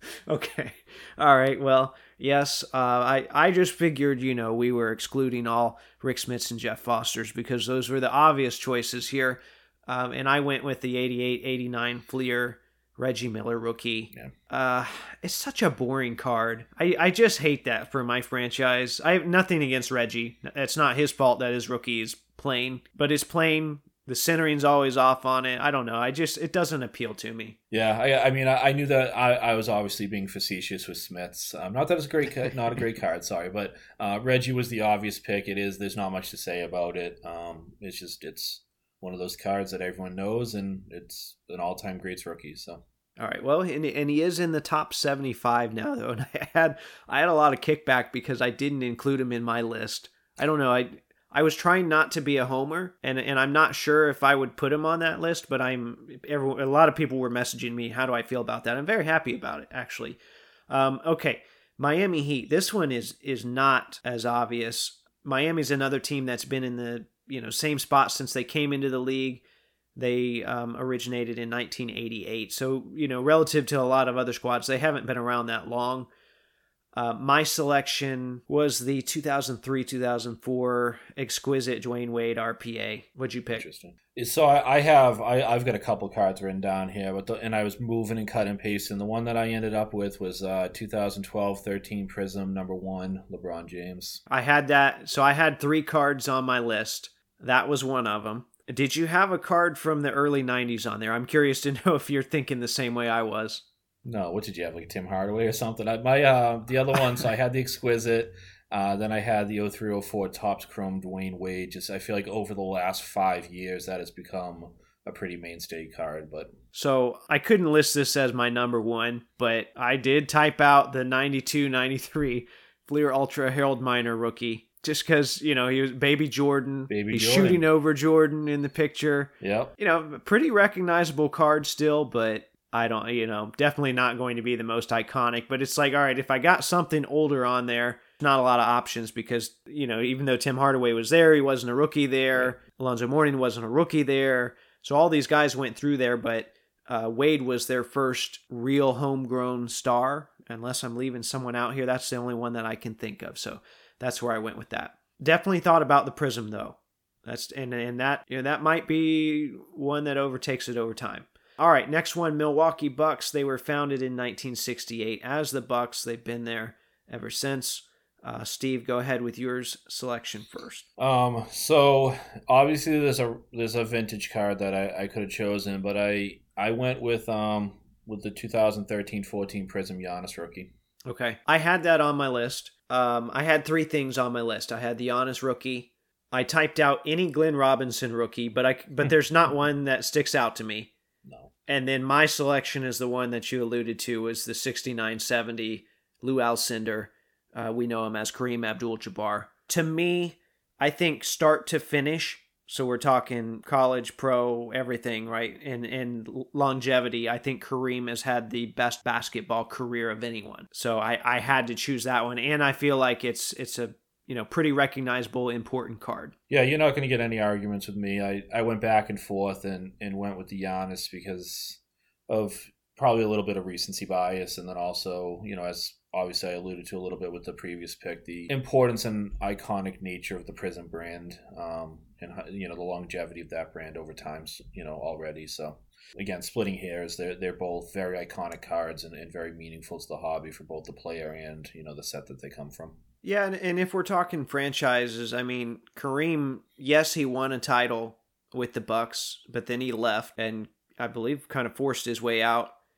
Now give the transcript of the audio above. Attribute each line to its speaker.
Speaker 1: okay. All right. Well, yes. Uh, I I just figured you know we were excluding all Rick Smiths and Jeff Fosters because those were the obvious choices here, um, and I went with the 88-89 Fleer Reggie Miller rookie.
Speaker 2: Yeah.
Speaker 1: Uh, it's such a boring card. I, I just hate that for my franchise. I have nothing against Reggie. It's not his fault that his rookie is plain, but it's plain. The centering's always off on it. I don't know. I just it doesn't appeal to me.
Speaker 2: Yeah, I, I mean, I, I knew that I, I was obviously being facetious with Smits. Um, not that it's a great, ca- not a great card, sorry, but uh, Reggie was the obvious pick. It is. There's not much to say about it. Um, it's just it's one of those cards that everyone knows, and it's an all-time greats rookie. So
Speaker 1: All right. Well, and, and he is in the top 75 now, though. And I had I had a lot of kickback because I didn't include him in my list. I don't know. I I was trying not to be a homer, and and I'm not sure if I would put him on that list. But I'm everyone, a lot of people were messaging me. How do I feel about that? I'm very happy about it, actually. Um, okay, Miami Heat. This one is is not as obvious. Miami's another team that's been in the you know same spot since they came into the league. They um, originated in 1988. So, you know, relative to a lot of other squads, they haven't been around that long. Uh, my selection was the 2003 2004 exquisite Dwyane Wade RPA. What'd you pick?
Speaker 2: Interesting. So I, I have I, I've got a couple cards written down here, but the, and I was moving and cutting and pasting. The one that I ended up with was uh, 2012-13 Prism number one LeBron James.
Speaker 1: I had that. So I had three cards on my list. That was one of them. Did you have a card from the early 90s on there? I'm curious to know if you're thinking the same way I was.
Speaker 2: No, what did you have? Like Tim Hardaway or something? I, my uh, the other ones, I had the exquisite. Uh, then I had the 0304 Topps Chrome Dwyane Wade. Just I feel like over the last five years that has become a pretty mainstay card. But
Speaker 1: So I couldn't list this as my number one, but I did type out the 92 93 Fleer Ultra Harold Miner rookie. Just because, you know, he was baby Jordan.
Speaker 2: Baby
Speaker 1: He's
Speaker 2: Jordan.
Speaker 1: shooting over Jordan in the picture.
Speaker 2: yep,
Speaker 1: You know, pretty recognizable card still, but I don't, you know, definitely not going to be the most iconic. But it's like, all right, if I got something older on there, not a lot of options because, you know, even though Tim Hardaway was there, he wasn't a rookie there. Alonzo Mourning wasn't a rookie there. So all these guys went through there, but uh, Wade was their first real homegrown star. Unless I'm leaving someone out here, that's the only one that I can think of. So that's where I went with that. Definitely thought about the Prism though. That's and and that you know that might be one that overtakes it over time. All right, next one, Milwaukee Bucks. They were founded in 1968 as the Bucks. They've been there ever since. Uh, Steve, go ahead with yours selection first.
Speaker 2: Um, so obviously there's a there's a vintage card that I, I could have chosen, but I I went with um with the 2013-14 Prism Giannis rookie.
Speaker 1: Okay, I had that on my list. Um, I had three things on my list. I had the Giannis rookie. I typed out any Glenn Robinson rookie, but I but there's not one that sticks out to me. And then my selection is the one that you alluded to was the 6970 Lou Alcindor. Uh, we know him as Kareem Abdul-Jabbar. To me, I think start to finish. So we're talking college, pro, everything, right? And and longevity. I think Kareem has had the best basketball career of anyone. So I, I had to choose that one, and I feel like it's it's a you know pretty recognizable, important card.
Speaker 2: Yeah, you're not going to get any arguments with me. I, I went back and forth and, and went with the Giannis because of probably a little bit of recency bias, and then also, you know, as obviously I alluded to a little bit with the previous pick, the importance and iconic nature of the Prism brand, um, and you know the longevity of that brand over time, you know, already. So again, splitting hairs, they're they're both very iconic cards and, and very meaningful to the hobby for both the player and you know the set that they come from.
Speaker 1: Yeah, and, and if we're talking franchises, I mean, Kareem, yes, he won a title with the Bucks, but then he left and I believe kind of forced his way out.